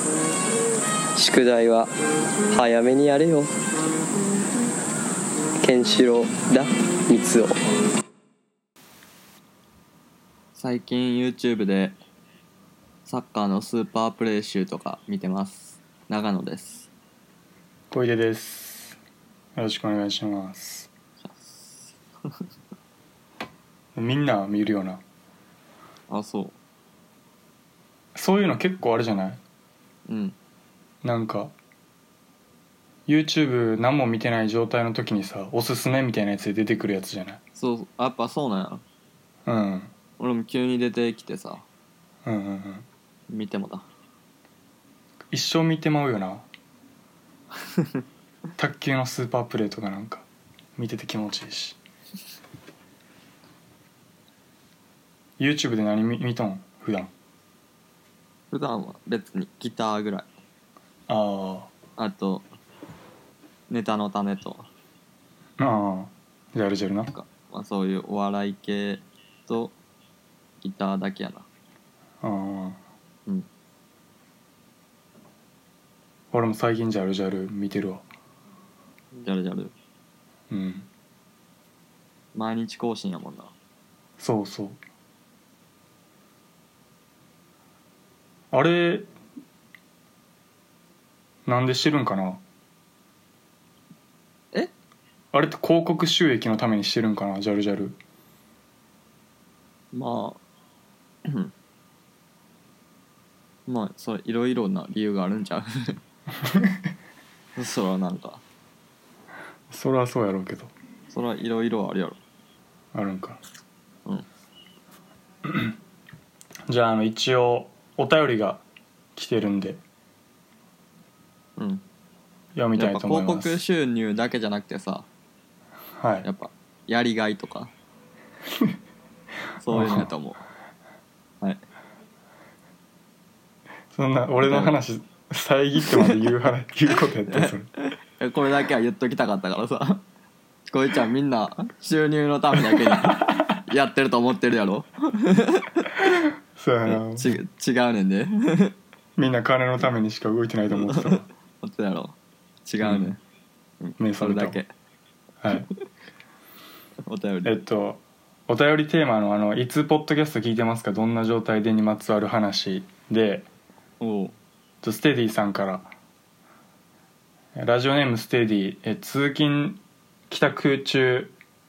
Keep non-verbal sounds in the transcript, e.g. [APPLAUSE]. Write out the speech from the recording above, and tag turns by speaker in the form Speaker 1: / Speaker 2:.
Speaker 1: 宿題は早めにやれよケンシロウだ三つを
Speaker 2: 最近 YouTube でサッカーのスーパープレー集とか見てます長野です
Speaker 3: 小出ですよろしくお願いしますみんな見るよな
Speaker 2: あそ
Speaker 3: そういうの結構あれじゃないう
Speaker 2: うん
Speaker 3: なんか YouTube 何も見てない状態の時にさおすすめみたいなやつで出てくるやつじゃない
Speaker 2: そうやっぱそうなんや
Speaker 3: うん
Speaker 2: 俺も急に出てきてさ
Speaker 3: うんうんうん
Speaker 2: 見てもだ
Speaker 3: 一生見てまうよな卓球のスーパープレーとかなんか見てて気持ちいいし YouTube で何見見とん普段
Speaker 2: 普段は別にギターぐらい
Speaker 3: あ
Speaker 2: あとネタの種と
Speaker 3: あああじゃああれじゃるな
Speaker 2: なんか、まあ、そういうお笑い系とギターだけやな
Speaker 3: う
Speaker 2: う
Speaker 3: ん
Speaker 2: ん
Speaker 3: 俺も最近ジャルジャル見てるわ
Speaker 2: ジャルジャル
Speaker 3: うん
Speaker 2: 毎日更新やもんな
Speaker 3: そうそうあれなんでしてるんかな
Speaker 2: え
Speaker 3: あれって広告収益のためにしてるんかなジャルジャル
Speaker 2: まあうんまあそういろいろな理由があるんちゃう [LAUGHS] そらなんか
Speaker 3: それはそうやろうけど
Speaker 2: そらいろいろあるやろ
Speaker 3: あるんか
Speaker 2: うん
Speaker 3: [CLEARS THROAT] じゃああの一応お便りが来てるんで
Speaker 2: うん
Speaker 3: 読みた
Speaker 2: やっ
Speaker 3: い
Speaker 2: ぱ
Speaker 3: と思い
Speaker 2: 広
Speaker 3: ます
Speaker 2: 告収入だけじゃなくてさ
Speaker 3: は
Speaker 2: や
Speaker 3: い
Speaker 2: っぱやりがいと
Speaker 3: [LAUGHS]
Speaker 2: かそういうのやと思うはい
Speaker 3: そんな俺の話遮ってまで言う
Speaker 2: [LAUGHS]
Speaker 3: 話言うことやったそれ
Speaker 2: えこれだけは言っときたかったからさ [LAUGHS] こいちゃんみんな収入のためだけにやってると思ってるやろ
Speaker 3: そうや
Speaker 2: [LAUGHS]
Speaker 3: な
Speaker 2: ち違うねんで
Speaker 3: みんな金のためにしか動いてないと思ってたわ
Speaker 2: 思ってたやろ違うねん、うん [LAUGHS]
Speaker 3: 目
Speaker 2: そ
Speaker 3: 覚
Speaker 2: れだ
Speaker 3: めたわ
Speaker 2: け
Speaker 3: はい
Speaker 2: お便
Speaker 3: え
Speaker 2: り
Speaker 3: っとお便りテーマのあの「いつポッドキャスト聞いてますかどんな状態で」にまつわる話で
Speaker 2: おう
Speaker 3: とステディさんからラジオネームステディえ通勤帰宅中